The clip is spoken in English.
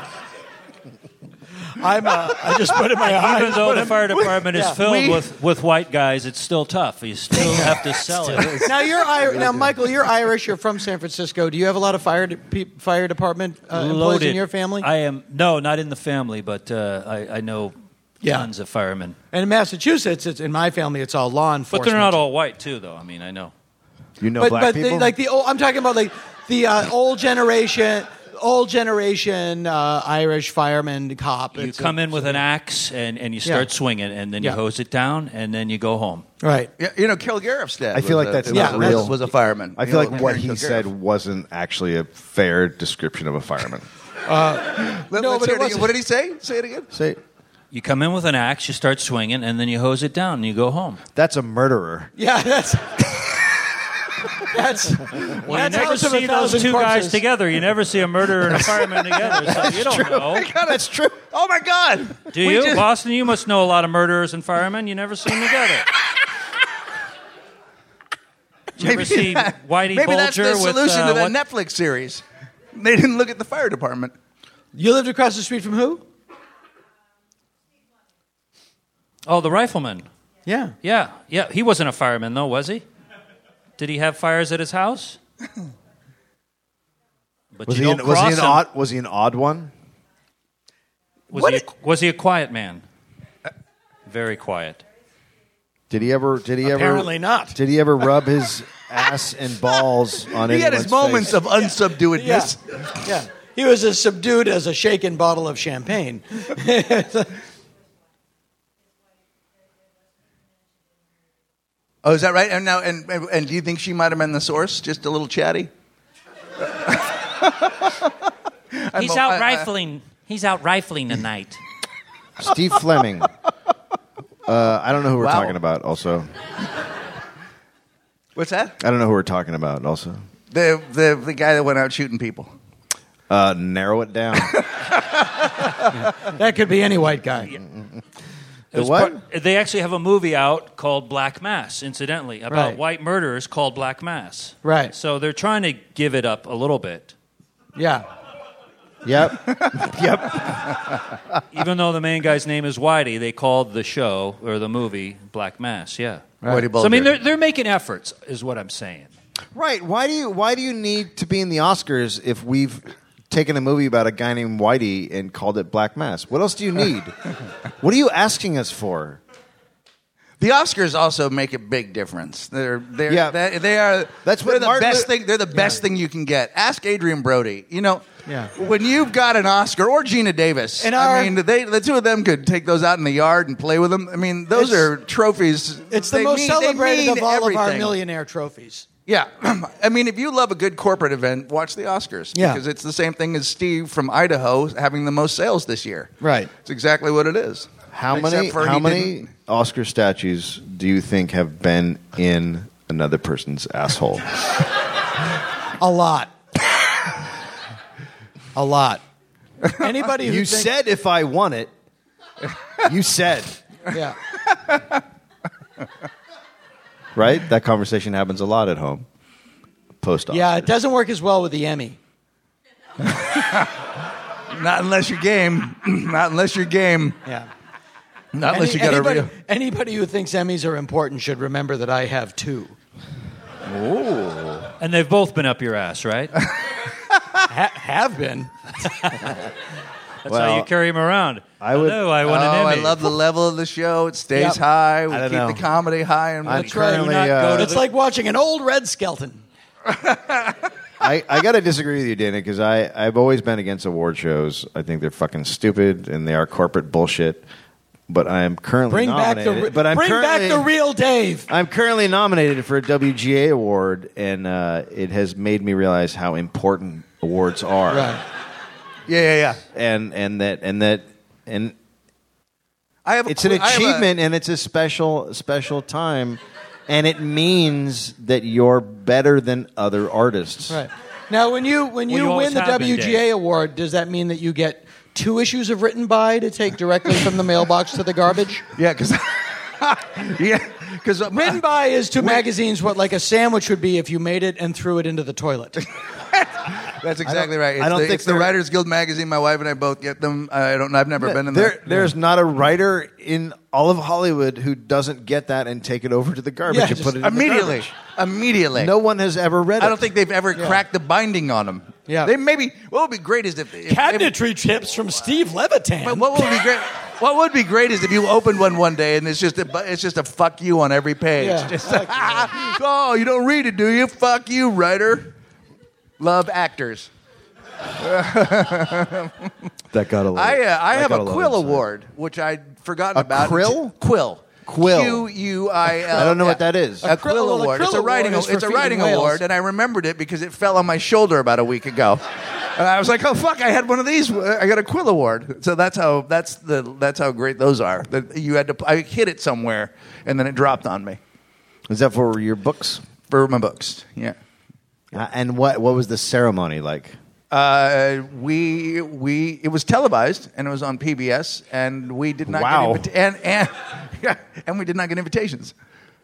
I'm. Uh, I just put in my eyes. Even though the fire department is filled We- with, with white guys, it's still tough. You still have to sell it. now you're Irish. Now, Michael, you're Irish. You're from San Francisco. Do you have a lot of fire de- pe- fire department uh, employees in your family? I am no, not in the family, but uh, I, I know Yeah. tons of firemen. and in Massachusetts, it's in my family. It's all law But enforcement. they're not all white too, though. I mean, I know. You know, But black but people. the, like the old, I'm talking about like the uh, old generation. old generation uh, Irish fireman cop. You It's a- come in with an axe and, and you start Yeah. swinging, and then Yeah. you hose it down, and then you go home. right. Yeah, you know, Kilgarifstad. I feel was like a- that's was not a- real. Was a fireman. I You feel like know, what Henry he Kilgariff. said wasn't actually a fair description of a fireman. Let, No, let's but hear it it again. wasn't. What did he say? Say it again. Say, You come in with an axe, you start swinging, and then you hose it down, and you go home. that's a murderer. Yeah, that's. That's Well, that's you never House of a see those Thousand two guys Corpses. together. You never see a murderer and a fireman together. So you don't know. That's true. Oh my God! Do you? Boston, you must know a lot of murderers and firemen. You never see them together. Did you ever see Whitey Maybe Bulger that's the with solution uh, to that what- Netflix series. They didn't look at the fire department. You lived across the street from who? Oh, the rifleman. Yeah. Yeah, yeah. He wasn't a fireman though, was he? Did he have fires at his house? But Was you he, don't an, was, he cross an him. odd, was he an odd one? Was What he, i- a, was he a quiet man? Very quiet. Did he ever? Did he ever? Apparently not. Did he ever rub his ass and balls on? He had anyone's his moments face? of unsubduedness. Yeah. Yeah. He was as subdued as a shaken bottle of champagne. Oh, is that right? And now, and, and and do you think she might have been the source? Just a little chatty. He's I- I- out rifling. He's out rifling tonight. Steve Fleming. Uh, I don't know who we're Wow. talking about. Also, What's that? I don't know who we're talking about. Also, The the the guy that went out shooting people. uh, narrow it down. that could be any white guy. the was what? part- they actually have a movie out called Black Mass, incidentally, about Right. white murderers called Black Mass. Right. So they're trying to give it up a little bit, Yeah. Yep. yep. even though the main guy's name is Whitey. They called the show or the movie Black Mass. Yeah. Whitey So I Bulger. mean, they're they're making efforts, is what I'm saying. Right. Why do you why do you need to be in the Oscars if we've taken a movie about a guy named Whitey and called it Black Mass? What else do you need? what are you asking us for? The Oscars also make a big difference. They're they're Yeah. they, they are That's what they're the Martin best Lu- thing. They're the best thing you can get. Ask Adrian Brody. You know, Yeah. when you've got an Oscar or Gina Davis, And our- I mean, they the two of them could take those out in the yard and play with them. I mean, those It's- are trophies. It's the They most mean- they celebrated mean of all of our everything. millionaire trophies. Yeah, I mean, if you love a good corporate event, watch the Oscars. Yeah. because it's the same thing as Steve from Idaho having the most sales this year. Right. it's exactly what it is. How Except many for how he many didn't- Oscar statues do you think have been in another person's asshole? A lot. a lot. Anybody who you thinks- said if I won it. You said, Yeah. right? That conversation happens a lot at home. Post Yeah, it doesn't work as well with the Emmy. Not unless you're game. Not unless you're game. Yeah. Not unless you Any- got a anybody, real. anybody who thinks Emmys are important should remember that I have two. And they've both been up your ass, right? That's Ha- have been. Well, how you carry them around. I would- Hello, I Oh, won an I Emmy. love the level of the show. It stays Yep. high. We I don't keep know. the comedy high. And I'm That's right. currently Do not uh, go to It's like watching an old red skeleton. I, I got to disagree with you, Dana, because I, I've always been against award shows. I think they're fucking stupid and they are corporate bullshit. But I am currently Bring back nominated. the re- but I'm bring currently, back the real Dave. I'm currently nominated for a WGA award, and uh, it has made me realize how important awards are, yeah, yeah, yeah. and and that and that and I have. a it's an que- I have a- achievement, and it's a special special time, and it means that you're better than other artists. Right. Now, when you when Well, you you always win the have been, WGA Dave. award, does that mean that you get two issues of written by to take directly from the mailbox to the garbage? yeah, because. yeah, because Written by is to magazines what like a sandwich would be if you made it and threw it into the toilet. That's exactly right. It's I don't the, think it's the they're- Writers Guild magazine. My wife and I both get them. I don't. I've never been in There, there. there's not a writer in all of Hollywood who doesn't get that and take it over to the garbage Yeah, and just put it in immediately. The garbage. Immediately. No one has ever read it. I don't think they've ever cracked the binding on them. Yeah. They maybe. What would be great is if if- tips from Steve Levitan. But what would be great? What would be great is if you opened one one day and it's just a bu- it's just a fuck you on every page. Yeah. Just like, oh, you don't read it, do you? Fuck you, writer. Love actors. That got a little. I, uh, I that have got a lot Quill inside. Award, which I'd forgotten about. krill? Quill. Quill. Q U I L. I don't know what that is. A A Quill well, a Award. it's krill a writing. award is for it's a feeding writing whales. award, and I remembered it because it fell on my shoulder about a week ago, and I was like, "Oh fuck! I had one of these. I got a Quill Award." So that's how that's the that's how great those are. That you had to. I hit it somewhere, and then it dropped on me Is that for your books? for my books. Yeah. Uh, and what what was the ceremony like? Uh, we we it was televised and it was on PBS and we did not Wow. get invita- and and yeah, and we did not get invitations.